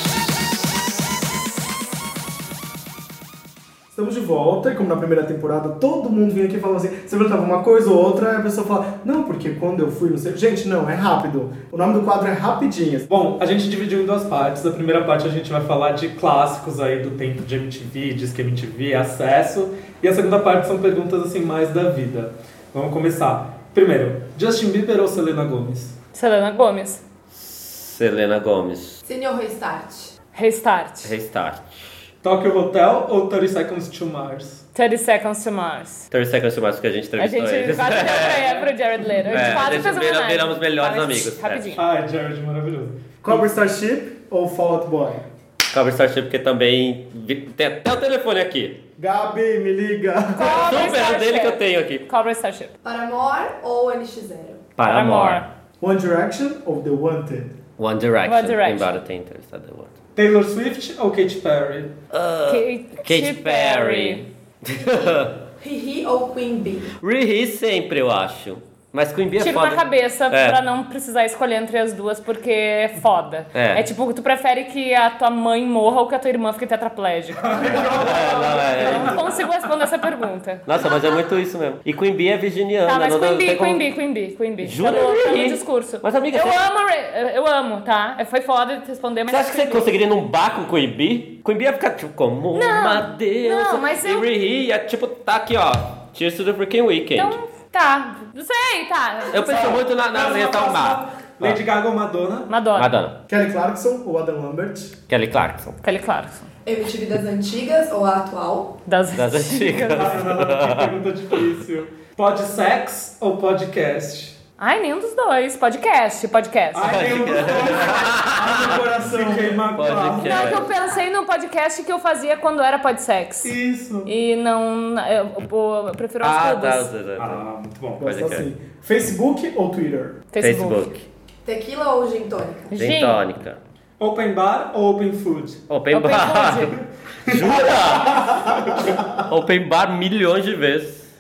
Estamos de volta, e como na primeira temporada, todo mundo vinha aqui falando assim, você perguntava uma coisa ou outra, e a pessoa fala, não, porque quando eu fui, não sei... Gente, não, é rápido. O nome do quadro é Rapidinhas. Bom, a gente dividiu em duas partes. A primeira parte a gente vai falar de clássicos aí do tempo de MTV, disque MTV, acesso. E a segunda parte são perguntas assim mais da vida. Vamos começar. Primeiro, Justin Bieber ou Selena Gomez? Selena Gomes. Selena Gomes, Senhor Restart. Restart. Restart. Tokyo Hotel ou 30 Seconds to Mars? 30 Seconds to Mars. 30 Seconds to Mars, Então, é que a gente A entrevistou gente eles. quase deu pra ele, pro Jared Leto. A É, gente quase deixa- fez um vira- homenagem. viramos melhores Mas, amigos, é. Rapidinho. Ai, Jared, maravilhoso. Cobra Starship ou Fall Out Boy? Cover Starship, porque também vi- tem até o telefone aqui. Gabi, me liga. Cobra Super Starship. dele que eu tenho aqui. Cobra Starship. Paramore ou NX0? Paramore. One Direction ou The Wanted? One Direction. One Direction. Embora tenha entrevistado The One. Taylor Swift ou Katy Perry? Kate, Ah, Katy Perry. Hihi ou Queen Bee? Riri sempre, eu acho. Mas Queen Bee é Tiro foda. na cabeça É. pra não precisar escolher entre as duas, porque é foda. É. É, tipo, tu prefere que a tua mãe morra ou que a tua irmã fique tetraplégica. É, não, Eu é. não consigo responder essa pergunta. Nossa, mas é muito isso mesmo. E Queen Bee é virginiana. Tá, mas não Queen dá- Bee, tem como- Queen Bee, Queen Bee, Queen Bee. Jura? Pelo, pelo Ih. discurso. Mas, amiga, eu você- amo, Ra- eu amo, tá? Foi foda de responder, mas... Você acha que você é Queen Bee. conseguiria ir num bar com Queen Bee? Queen Bee ia ficar tipo como uma Não, deusa. não, mas e eu- Riri ia tipo, tá aqui ó. Cheers to the freaking weekend. Então, tá. Não sei, tá. eu penso muito na, na Próxima, reta ao bar. próxima. Lady Gaga ou Madonna? Madonna. Madonna. Kelly Clarkson ou Adam Lambert? Kelly Clarkson. Kelly Clarkson. MTV das antigas ou a atual? Das, Das antigas. Ah, não, que pergunta difícil. Pod sex ou podcast? Ai, nenhum dos dois. Podcast, podcast. Ai, tem um dos dois. Ai, meu coração queima Podcast. quase. Não, é que eu pensei no podcast que eu fazia quando era podsex. Isso. E não. Eu, eu- eu prefiro os Ah, cubos. tá. tá, tá. Ah, muito bom. Gosto Pode crer. assim. Facebook ou Twitter? Facebook. Tequila ou gin tônica? Gin tônica. Open bar ou open food? Open Open bar. food. Jura? Open bar milhões de vezes.